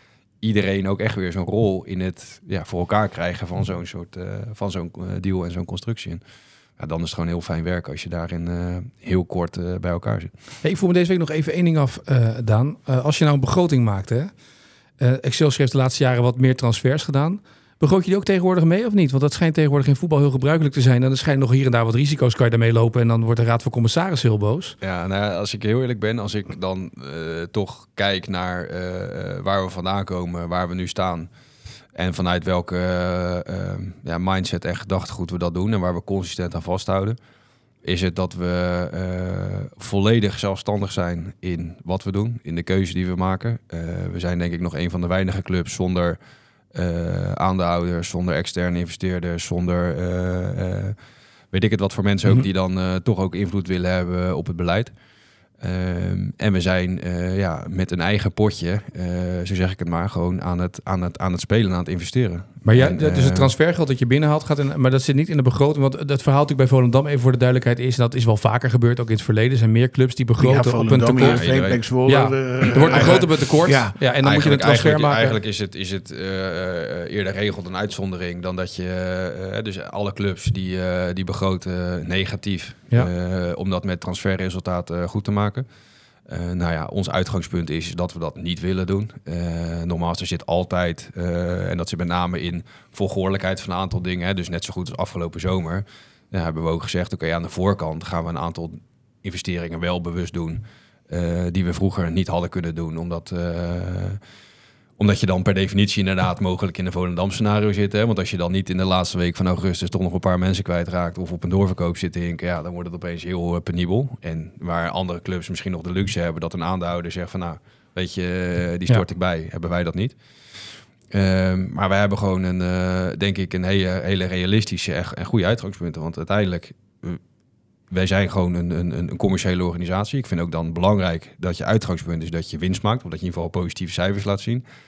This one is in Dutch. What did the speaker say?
iedereen ook echt weer zo'n rol in het ja, voor elkaar krijgen van zo'n soort uh, van zo'n deal en zo'n constructie. En, ja, dan is het gewoon heel fijn werken als je daarin heel kort bij elkaar zit. Hey, ik voel me deze week nog even één ding af, Daan. als je nou een begroting maakt, hè? Excelsior heeft de laatste jaren wat meer transfers gedaan. Begroot je die ook tegenwoordig mee of niet? Want dat schijnt tegenwoordig in voetbal heel gebruikelijk te zijn. En er schijnt nog hier en daar wat risico's kan je daarmee lopen. En dan wordt de Raad van Commissaris heel boos. Ja, nou als ik heel eerlijk ben, als ik dan eh, toch kijk naar eh, eh, waar we vandaan komen, waar we nu staan. En vanuit welke ja, mindset en gedachtegoed we dat doen en waar we consistent aan vasthouden. Is het dat we volledig zelfstandig zijn in wat we doen, in de keuze die we maken. We zijn denk ik nog een van de weinige clubs zonder eh, aandeelhouders, zonder externe investeerders, zonder eh, eh, weet ik het wat voor mensen ook Mhm. die dan toch ook invloed willen hebben op het beleid. Ehm, en we zijn ja, met een eigen potje, zo zeg ik het maar, gewoon aan het, aan het, aan het spelen, aan het investeren. Maar ja, En, dus eh, het transfergeld dat je binnenhaalt, gaat in, maar dat zit niet in de begroting. Want dat verhaal natuurlijk bij Volendam, even voor de duidelijkheid, is en dat is wel vaker gebeurd, ook in het verleden. Er zijn meer clubs die begroten op een tekort. ja, Zwolle. Ja, eh, Er wordt begroten op een tekort. Ja. Ja. en dan moet je een transfer eigenlijk, maken. Eigenlijk is het, is het eh, eh, eerder regel dan uitzondering dan dat je... eh, dus alle clubs die, eh, die begroten negatief. Ja. eh, om dat met transferresultaat eh, goed te maken. Eh, nou ja, ons uitgangspunt is dat we dat niet willen doen. Eh nogmaals, er zit altijd, eh, en dat zit met name in volgordelijkheid van een aantal dingen. Hè, dus net zo goed als afgelopen zomer. Hebben we ook gezegd, oké, aan de voorkant gaan we een aantal investeringen wel bewust doen. die we vroeger niet hadden kunnen doen. Omdat, omdat je dan per definitie inderdaad mogelijk in een Volendam scenario zit. Hè? Want als je dan niet in de laatste week van augustus toch nog een paar mensen kwijtraakt. Of op een doorverkoop zit te hinken. Ja, dan wordt het opeens heel eh, penibel. En waar andere clubs misschien nog de luxe hebben dat een aandeelhouder zegt van nou, weet je, eh, die stort Ja. ik bij. Hebben wij dat niet. Ehm, maar wij hebben gewoon een, eh, denk ik, een hele, hele realistische en, en goede uitgangspunten. Want uiteindelijk, wij zijn gewoon een, een, een commerciële organisatie. Ik vind ook dan belangrijk dat je uitgangspunt is dat je winst maakt. Of dat je in ieder geval positieve cijfers laat zien.